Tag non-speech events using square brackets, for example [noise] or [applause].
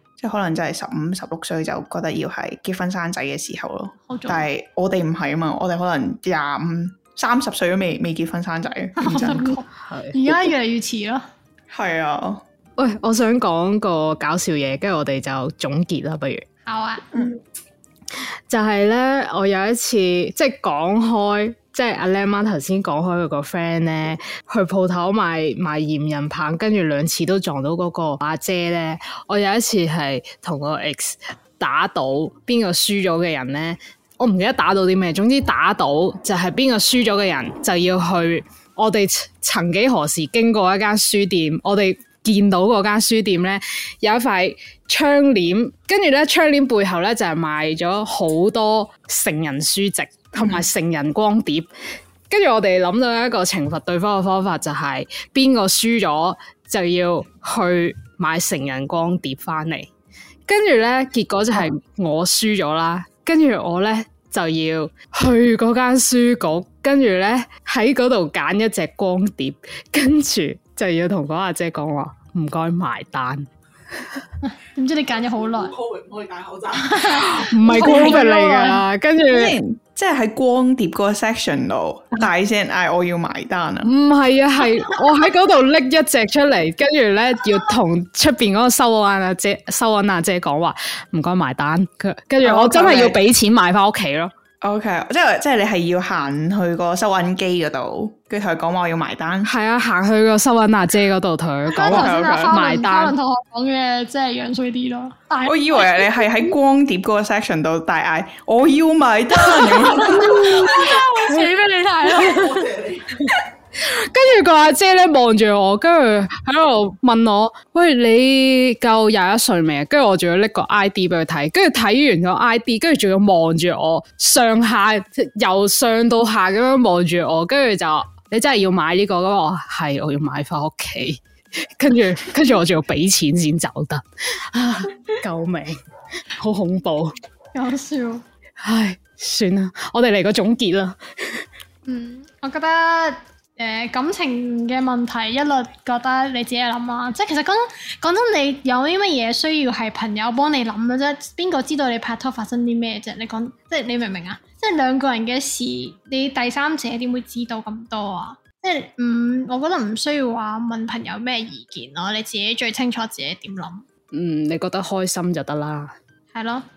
即係可能真係十五、十六歲就覺得要係結婚生仔嘅時候咯。哼，好做。 [laughs] 但係我哋唔係啊嘛，我哋可能廿五、三十歲都未未結婚生 [laughs] 仔，認真係。啊而家越嚟越遲咯。係啊，喂，我想講個搞笑嘢，跟住我哋就總結啦，不如。好啊，就係咧，我有一次即係講開，即係阿靚媽頭先講開佢個 friend 咧，去鋪頭買買驗孕棒，跟住兩次都撞到嗰個阿姐咧。我有一次係同個 ex 打賭，邊個輸咗嘅人咧，我唔記得打到啲咩，總之打賭就係邊個輸咗嘅人就要去。我哋曾曾幾何時經過一間書店，我哋見到嗰間書店咧有一塊窗簾，跟住咧窗簾背後咧就係、賣咗好多成人書籍同埋成人光碟。跟住我哋諗到一個懲罰對方嘅方法就係邊個輸咗就要去買成人光碟翻嚟。跟住咧，結果就係我輸咗啦。跟住我咧就要去嗰間書局，跟住咧喺嗰度揀一隻光碟，跟住就要同嗰阿姐講話唔該埋單。點知你揀咗好耐， Covid 唔可以戴口罩，唔係啊 Covid 嚟噶，跟住即係即係喺光碟嗰個 section 度嗯大聲嗌我要埋單啊！唔係啊，係 [laughs] 我喺嗰度拎一隻出嚟，跟住咧要同出边嗰個收銀阿姐、收銀阿姐講話，唔該埋單。佢跟住我真係要俾錢買翻屋企咯。 OK，即係即係你係要行去個收銀機嗰度，跟住同佢講話我要埋單。係啊，行去個收銀阿姐嗰度同佢翻頭講話先阿佢花輪埋花輪單。同學講嘅即係樣衰啲咯，但我係以為你係喺光碟嗰個 section 度大嗌我要埋單， [laughs] [laughs] 死俾你睇啊咯，多謝你。 [laughs] 跟住個阿姐咧望住我，跟住喺度問我：喂，你夠廿一歲未啊？跟住我仲要拎個 I D 俾佢睇，跟住睇完個 I D，跟住仲要望住我上下由上到下咁樣望住我，跟住就話你真係要買呢、個咁我係我要買翻屋企， [laughs] 跟住跟住我仲要俾錢先走得，啊救命，好恐怖！搞笑。唉，算啦，我哋嚟個總結啦。嗯，我覺得誒、呃感情嘅問題一律覺得你自己諗啦，即係其實講講真，你有啲乜嘢需要係朋友幫你諗嘅啫，邊個知道你拍拖發生啲咩啫？你講即係你明唔明啊？即係兩個人嘅事，你第三者點會知道咁多啊？即係唔、我覺得唔需要話問朋友咩意見咯，你自己最清楚自己點諗，嗯，你覺得開心就得啦。係咯。